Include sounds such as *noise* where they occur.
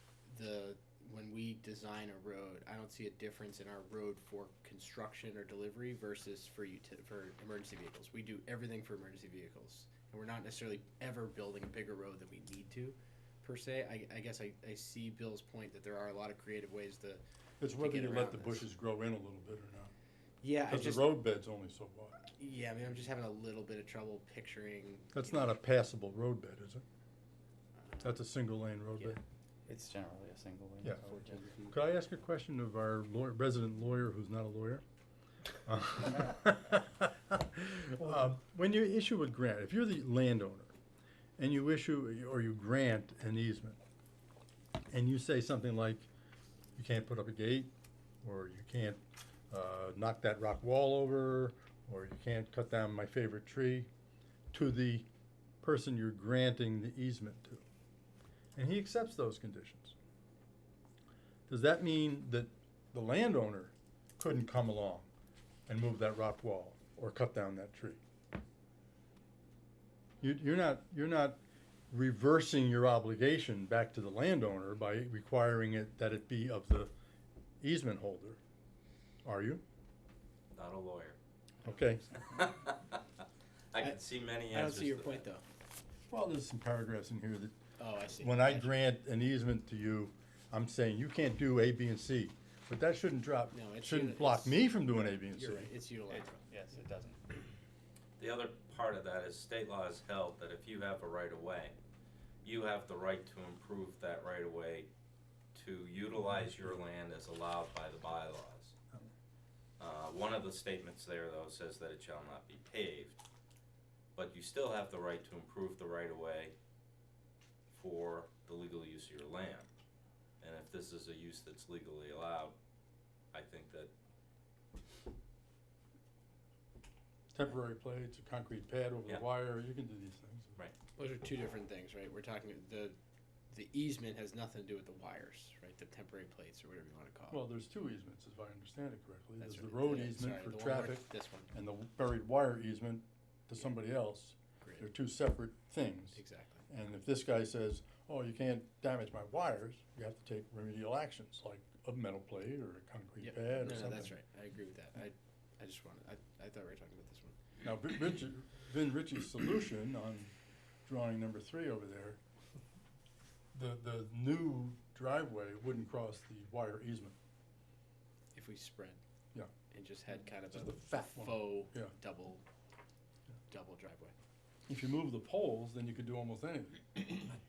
design a road, I don't see a difference in our road for construction or delivery versus for uti- for emergency vehicles. We do everything for emergency vehicles, and we're not necessarily ever building a bigger road than we need to, per se. I, I guess I, I see Bill's point that there are a lot of creative ways to. It's to whether get you around let the this. bushes grow in a little bit or not, Yeah, I because just the roadbed's only so wide. yeah. I mean, I'm just having a little bit of trouble picturing. That's you know, not a passable roadbed, is it? uh, That's a single lane roadbed. It's generally a single lane. Yeah. Fourteen feet. Could I ask a question of our lawyer, resident lawyer who's not a lawyer? *laughs* *laughs* Um, When you issue a grant, if you're the landowner and you issue, or you grant an easement, and you say something like, you can't put up a gate, or you can't, uh, knock that rock wall over, or you can't cut down my favorite tree, to the person you're granting the easement to. And he accepts those conditions. Does that mean that the landowner couldn't come along and move that rock wall or cut down that tree? You, you're not, you're not reversing your obligation back to the landowner by requiring it, that it be of the easement holder, are you? Not a lawyer. Okay. I I- can see many answers. I don't see your to point that. though. Well, there's some paragraphs in here that Oh, I see. when I Gotcha. grant an easement to you, I'm saying you can't do A, B, and C. But that shouldn't drop, No, it's shouldn't uni- block it's- me from doing A, B, and C. You're right. It's It- utilized. Yes, it doesn't. The other part of that is state law has held that if you have a right of way, you have the right to improve that right of way to utilize your land as allowed by the bylaws. Oh. Uh, one of the statements there though says that it shall not be paved, but you still have the right to improve the right of way for the legal use of your land. And if this is a use that's legally allowed, I think that temporary plates, a concrete pad over Yeah. the wire, you can do these things. Those are two different things, right? We're talking the the easement has nothing to do with the wires, right? The temporary plates or whatever you want to call it. Well, there's two easements, if I understand it correctly. That's There's the right. road Yeah, easement sorry, for the one where- traffic This one, and the buried wire easement to somebody else. Great. They're two separate things. exactly. And if this guy says, oh, you can't damage my wires, you have to take remedial actions, like a metal plate or a concrete Yep. pad or No, no, something. that's right. I agree with that. I, I just wanted, I, I thought we were talking about this one. Now, Vin Ritchie, Vin Ritchie's solution on drawing number three over there, the, the new driveway wouldn't cross the wire easement. If we spread. Yeah. And just had kind of Just a the fat one. faux Yeah. double, double driveway. If you move the poles, then you could do almost anything.